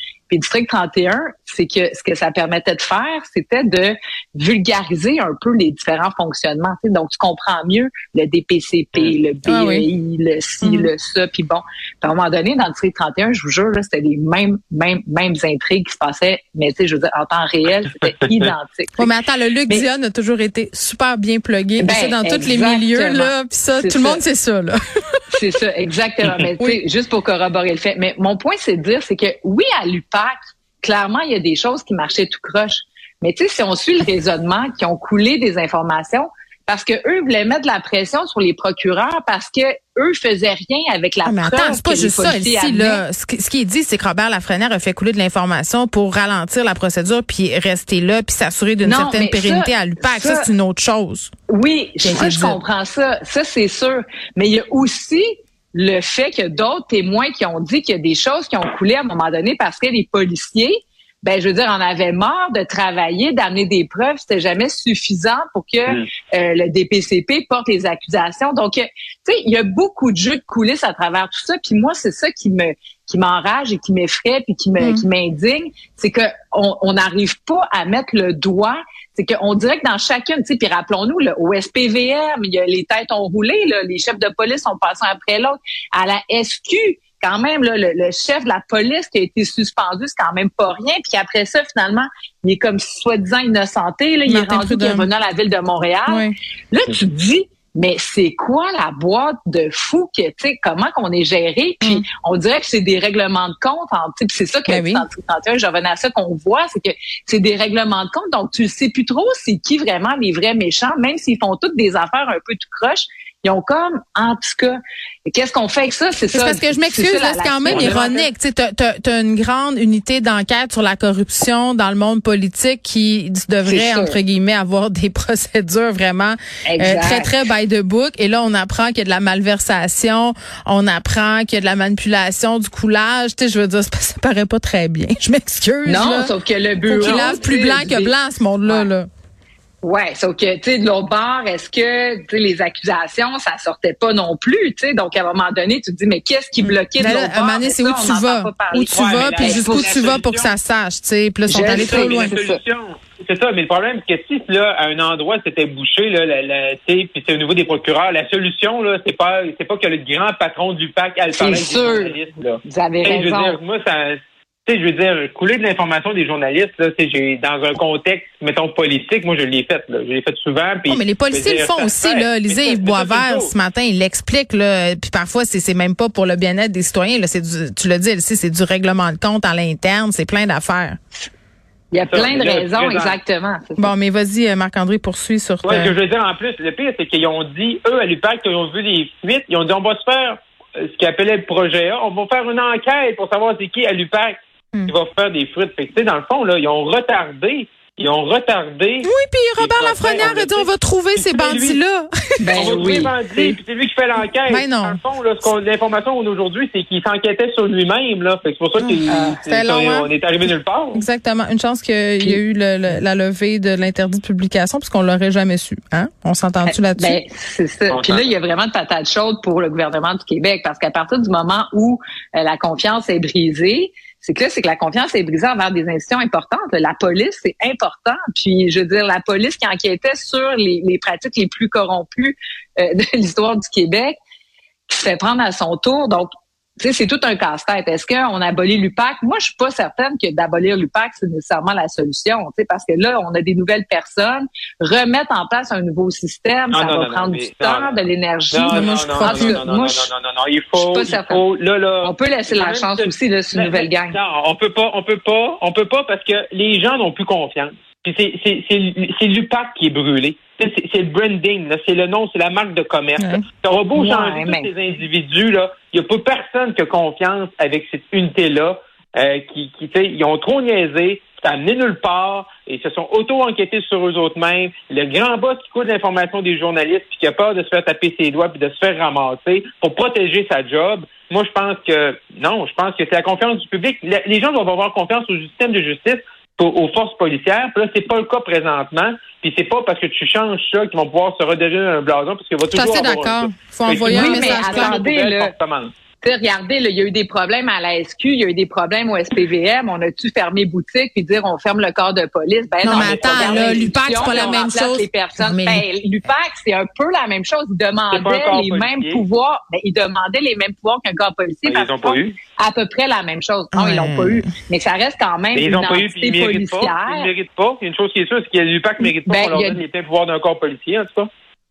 puis District 31, c'est que ce que ça permettait de faire, c'était de vulgariser un peu les différents fonctionnements. Donc, tu comprends mieux le DPCP, le BEI, ah le ci, mm-hmm. le ça. Puis bon, à un moment donné, dans le District 31, je vous jure, c'était les mêmes, mêmes, mêmes intrigues qui se passaient, mais tu sais, je veux dire, en temps réel, c'était identique. Oui, mais attends, le Luc Dion a toujours été super bien plugué. Ben, c'est dans tous les milieux, là. Puis ça, tout le monde sait ça, là. c'est ça, exactement. Mais tu sais, juste pour corroborer le fait. Mais mon point, c'est de dire, c'est que oui, à l'UPAC, clairement, il y a des choses qui marchaient tout croche. Mais tu sais, si on suit le raisonnement, qui ont coulé des informations, parce que eux voulaient mettre de la pression sur les procureurs parce que eux faisaient rien avec la ah, mais attends, c'est pas juste ça ici là. Ce, qui est dit, c'est que Robert Lafrenière a fait couler de l'information pour ralentir la procédure puis rester là puis s'assurer d'une certaine pérennité à l'UPAC. Ça, c'est une autre chose. Oui, ça, je comprends ça. Ça, c'est sûr. Mais il y a aussi le fait que d'autres témoins qui ont dit qu'il y a des choses qui ont coulé à un moment donné parce que les policiers, ben je veux dire, on avait marre de travailler, d'amener des preuves, c'était jamais suffisant pour que mm. euh, le DPCP porte les accusations. Donc, tu sais, il y a beaucoup de jeux de coulisses à travers tout ça. Puis moi, c'est ça qui me qui m'enrage et qui m'effraie puis qui me mm. qui m'indigne, c'est que on n'arrive pas à mettre le doigt c'est qu'on dirait que dans chacune, tu sais, puis rappelons-nous, au SPVM, il y a les têtes ont roulé, là, les chefs de police ont passé après l'autre. À la SQ, quand même, là, le, chef de la police qui a été suspendu, c'est quand même pas rien. Puis après ça, finalement, il est comme soi-disant innocenté. Là, il est rendu qu'il est revenu à la ville de Montréal. Là, tu te dis, mais c'est quoi la boîte de fou que, tu sais, comment qu'on est géré? Puis mm. on dirait que c'est des règlements de compte. C'est ça que ben oui. je revenais à ça qu'on voit, c'est que c'est des règlements de compte. Donc tu sais plus trop c'est qui vraiment les vrais méchants, même s'ils font toutes des affaires un peu tout croche. Ils ont comme, en tout cas, qu'est-ce qu'on fait avec ça? C'est ça. parce que je m'excuse, c'est quand même ironique. Tu as, une grande unité d'enquête sur la corruption dans le monde politique qui devrait, entre guillemets, avoir des procédures vraiment euh, très, très by the book. Et là, on apprend qu'il y a de la malversation, on apprend qu'il y a de la manipulation, du coulage. Tu sais, je veux dire, ça paraît pas très bien. Je m'excuse. Non, sauf que le bureau... Faut qu'il lave plus blanc que blanc, ce monde-là. Là. Ouais, sauf que, tu sais, de l'autre bord, est-ce que, tu sais, les accusations, ça sortait pas non plus, tu sais? Donc, à un moment donné, tu te dis, mais qu'est-ce qui bloquait de l'autre bord? À un moment donné, c'est où, tu vas? Où tu vas, puis jusqu'où tu vas pour que ça sache, tu sais? Puis là, ils sont allés trop loin. C'est ça, mais le problème, c'est que si là, à un endroit, c'était bouché, là, la, puis c'est au niveau des procureurs, la solution, là, c'est pas, c'est pas que le grand patron du PAC a le parler des journalistes, là. Vous avez raison. Je veux dire, moi, ça, tu sais, je veux dire, couler de l'information des journalistes, là, j'ai dans un contexte, mettons, politique, moi, je l'ai fait, là. Je l'ai fait souvent. Puis, mais les policiers le font aussi, là. Lisez Yves Boisvert, ce matin, il l'explique, là. Puis parfois, c'est, c'est même pas pour le bien-être des citoyens, là. C'est du, tu l'as dit, c'est du règlement de compte à l'interne, c'est plein d'affaires. Il y a plein de raisons, exactement. Bon, mais vas-y, euh, Marc-André, poursuis sur ouais, ce que je veux dire en plus, le pire, c'est qu'ils ont dit, eux, à l'UPAC, ils ont vu des fuites, ils ont dit, on va se faire euh, ce qu'ils appelaient le projet A, on va faire une enquête pour savoir c'est qui à l'UPAC. Il va faire des fruits. Fait que, dans le fond, là, ils ont retardé ils ont retardé. Oui, puis Robert Lafrenière a dit on va trouver ces bandits-là. Ben on va trouver les bandits, puis c'est lui qui fait l'enquête. Ben non. Dans le fond, l'information aujourd'hui, c'est qu'il s'enquêtait sur lui-même. Là. c'est pour ça qu'on ah, hein? est arrivé nulle part. Exactement. Une chance qu'il y a eu la levée de l'interdit de publication, puisqu'on l'aurait jamais su. Hein? On s'entend-tu ben, là-dessus? Ben, c'est ça. Puis là, il y a vraiment de patates chaudes pour le gouvernement du Québec, parce qu'à partir du moment où euh, la confiance est brisée, c'est que là, c'est que la confiance est brisée envers des institutions importantes. La police, c'est important. Puis, je veux dire, la police qui enquêtait sur les, pratiques les plus corrompues euh, de l'histoire du Québec, qui se fait prendre à son tour. Donc, c'est tout un casse-tête. Est-ce qu'on abolit l'UPAC? Moi, je suis pas certaine que d'abolir l'UPAC, c'est nécessairement la solution, parce que là, on a des nouvelles personnes. Remettre en place un nouveau système, ça va prendre du temps, de l'énergie. Non, non, non, non, non, non, non, il faut, il faut là, là, on peut laisser la chance aussi, là, sur une nouvelle gang. Non, on peut pas, on peut pas, on peut pas parce que les gens n'ont plus confiance. Puis c'est l'UPAC qui est brûlé. C'est le branding, c'est le nom, c'est la marque de commerce. Ça va beau changer tous ces individus, là. Il n'y a pas personne qui a confiance avec cette unité-là. euh, qui, qui tu ils ont trop niaisé, c'est amené nulle part, et ils se sont auto-enquêtés sur eux autres mêmes. Le grand boss qui coûte l'information des journalistes, puis qui a peur de se faire taper ses doigts, puis de se faire ramasser pour protéger sa job. Moi, je pense que non, je pense que c'est la confiance du public. Les gens doivent avoir confiance au système de justice aux forces policières. Puis là, c'est pas le cas présentement. Puis c'est pas parce que tu changes ça qu'ils vont pouvoir se redérer un blason, parce qu'il va toujours. Je suis d'accord. Il faut envoyer un message clair regardez, il y a eu des problèmes à la SQ, il y a eu des problèmes au SPVM, on a-tu fermé boutique puis dire on ferme le corps de police? Ben non, mais attends, l'UPAC, c'est pas la même chose. Les personnes. Ben, l'UPAC, c'est un peu la même chose. Ils demandaient les mêmes pouvoirs. Ben, ils demandaient les mêmes pouvoirs qu'un corps policier. Ben, ils n'ont pas eu. À peu près la même chose. Non, ils l'ont pas eu. Mais ça reste quand même ils une pas eu, ils méritent Pas, ils méritent pas. Une chose qui est sûre, c'est que l'UPAC ne mérite pas ben, qu'on leur donne les mêmes pouvoirs d'un corps policier, en tout cas.